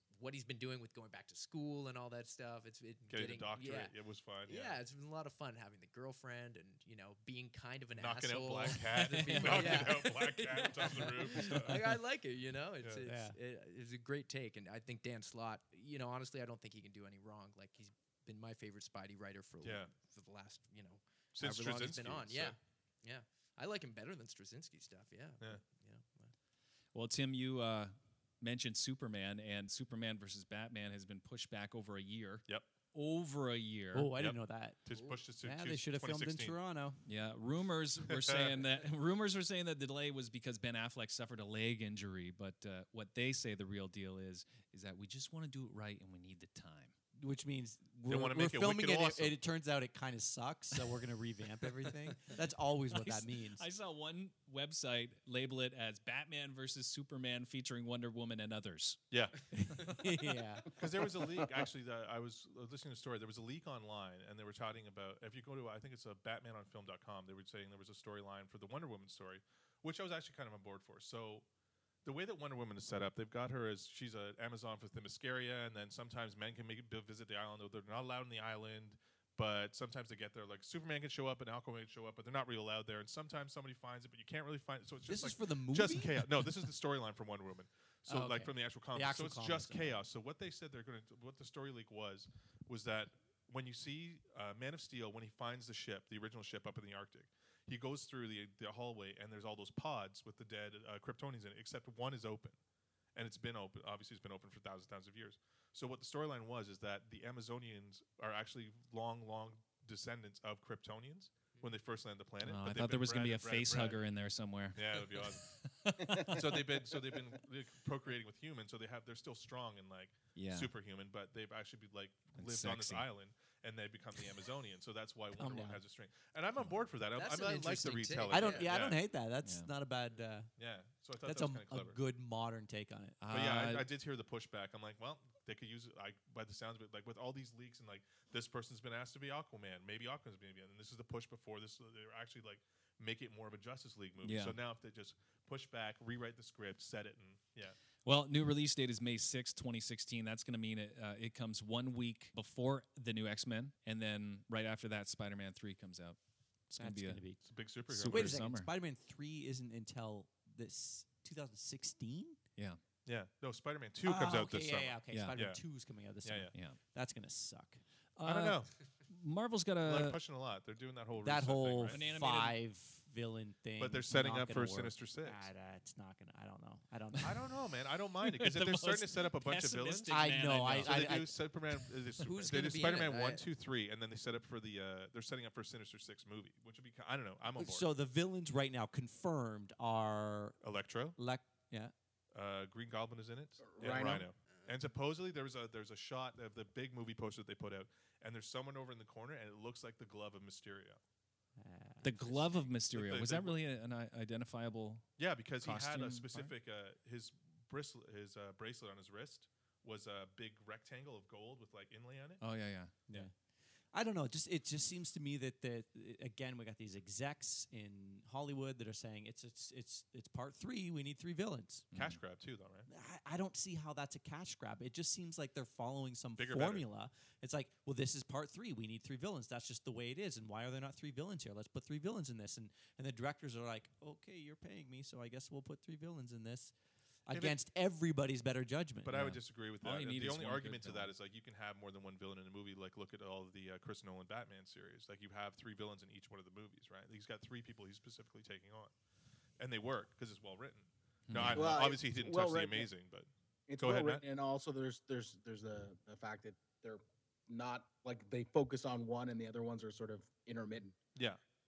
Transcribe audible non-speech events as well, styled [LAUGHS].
what he's been doing with going back to school and all that stuff. It's it, getting, the yeah. doctorate, it was fun. Yeah. it's been a lot of fun having the girlfriend and you know being kind of an Knocking out asshole. [LAUGHS] Black to Cat. people. Knocking yeah. out Black Cat on top of the roof and [LAUGHS] stuff. Like, I like it, you know. It's Yeah. it's, It, it's a great take, and I think Dan Slott. You know, honestly, I don't think he can do any wrong. Like he's been my favorite Spidey writer for Yeah. l- for the last you know Since however long he's been Straczynski, on. so- Yeah, yeah. I like him better than Straczynski stuff. Yeah, Yeah. Well, Tim, you uh, mentioned Superman, and Superman versus Batman has been pushed back over a year. Yep. Over a year. Oh, I didn't know that. Just pushed us to. Yeah, to they should have filmed in 2016. Toronto. Yeah, rumors were saying that rumors were saying that the delay was because Ben Affleck suffered a leg injury, but uh, what they say the real deal is is that we just want to do it right and we need the time. Which means They we're, wanna we're make it filming wicked it, awesome. and it turns out it kind of sucks, so we're going to revamp [LAUGHS] everything. That's always what I that s- means. [LAUGHS] I saw one website label it as Batman versus Superman featuring Wonder Woman and others. Yeah. [LAUGHS] Yeah. Because there was a leak, actually, that I was uh, listening to a story. There was a leak online, and they were chatting about if you go to, I think it's a batmanonfilm.com, they were saying there was a storyline for the Wonder Woman story, which I was actually kind of on board for. So the way that Wonder Woman is set up, they've got her as she's an Amazon for Themyscira, and then sometimes men can make bi- visit the island, though they're not allowed on the island. But sometimes they get there, like Superman can show up and Aquaman can show up, but they're not really allowed there. And sometimes somebody finds it, but you can't really find it. So it's just This like is for the just movie? chaos. No, this is the storyline from Wonder Woman. So Oh, like okay. from the actual The comic. actual so it's just comics, okay. chaos. So what they said they're going to, what the story leak was, was that when you see uh, Man of Steel when he finds the ship, the original ship up in the Arctic, he goes through the the hallway and there's all those pods with the dead uh, Kryptonians in it, except one is open, and it's been open. Obviously, it's been open for thousands, thousands of years. So what the storyline was is that the Amazonians are actually long, long descendants of Kryptonians when they first landed the Hmm. planet. Oh, but I they've thought there been was going to be a bred and bred and face bred. hugger in there somewhere. Yeah, that would be awesome. so they've been so they've been like, procreating with humans, so they have they're still strong and like Yeah. superhuman, but they've actually be like And lived on this sexy. island and they become the Amazonian. So that's why Calm Wonder Woman down. has a strength. And I'm on board for that. I, That's an I, I like the interesting take. retelling. I don't. of it. Yeah, I don't hate that. That's not a bad. Uh, Yeah, so I thought that's that was a, kind of a clever. good modern take on it. But yeah, Uh, I, I did hear the pushback. I'm like, well, they could use it. I, by the sounds of it, like with all these leaks and like this person's been asked to be Aquaman, maybe Aquaman's going to be, and this is the push before this. They're actually like make it more of a Justice League movie. Yeah. So now if they just push back, rewrite the script, set it, and yeah, Well, new release date is May sixth, 2016. That's going to mean it, uh, it comes one week before the new X Men, and then right after that, Spider Man 3 comes out. It's going to That's be a. gonna be- it's a big superhero. Super- movie. Wait a second. summer. Spider-Man Three isn't until this 2016. Yeah. Yeah, no, Spider Man Two comes Ah, out okay, this yeah, summer. Yeah, okay. Yeah. Spider-Man Yeah. Two is coming out this Yeah, summer. Yeah. That's gonna suck. I don't Uh, know. Marvel's got They're a. like pushing a lot. They're doing that whole that reset thing, whole right? An animated- five villain thing. But they're is setting not up gonna for work. Sinister Six. Ah, It's not gonna. I don't know. I don't. Know. [LAUGHS] I don't know, man. I don't mind it because The if they're starting to most set up a bunch of villains, Oh, pessimistic I man know, I- So I- they do Superman. uh, they Superman- Who's they gonna do be in it? Spider-Man I- one, two, three, and then they set up for the. Uh, they're setting up for a Sinister Six movie, which would be. ki- I don't know. I'm on board. so the villains right now confirmed are Electro, Lec- yeah. uh, Green Goblin is in it, and Rhino. And supposedly there was a there's a shot of the big movie poster that they put out, and there's someone over in the corner, and it looks like the glove of Mysterio. Uh, the glove of Mysterio. the- was the- [LAUGHS] that really a- an i- identifiable? Yeah, because he had Costume a part? specific uh, his bristle his uh, bracelet on his wrist was a big rectangle of gold with like inlay on it. Oh, yeah, yeah. Yeah. I don't know. Just it just seems to me that the i- again we got these execs in Hollywood that are saying it's it's it's it's part three. We need three villains. Mm. Cash grab too, though, right? I, I don't see how that's a cash grab. It just seems like they're following some Bigger, better. formula. It's like, well, this is part three. We need three villains. That's just the way it is. And why are there not three villains here? Let's put three villains in this. And and the directors are like, okay, you're paying me, so I guess we'll put three villains in this. but- Against everybody's better judgment. But I would Yeah. disagree with All that. you Uh, need is The only one good argument to that villain. is like you can have more than one villain in a movie. Like look at all the uh, Chris Nolan Batman series. Like you have three villains in each one of the movies, right? He's got three people he's specifically taking on, and they work because it's well written. No, Mm-hmm. I, Well, obviously it's he didn't well touch the written. amazing, but It's well Go ahead, Matt. written, and also there's there's there's the the fact that they're not like they focus on one, and the other ones are sort of intermittent. Yeah.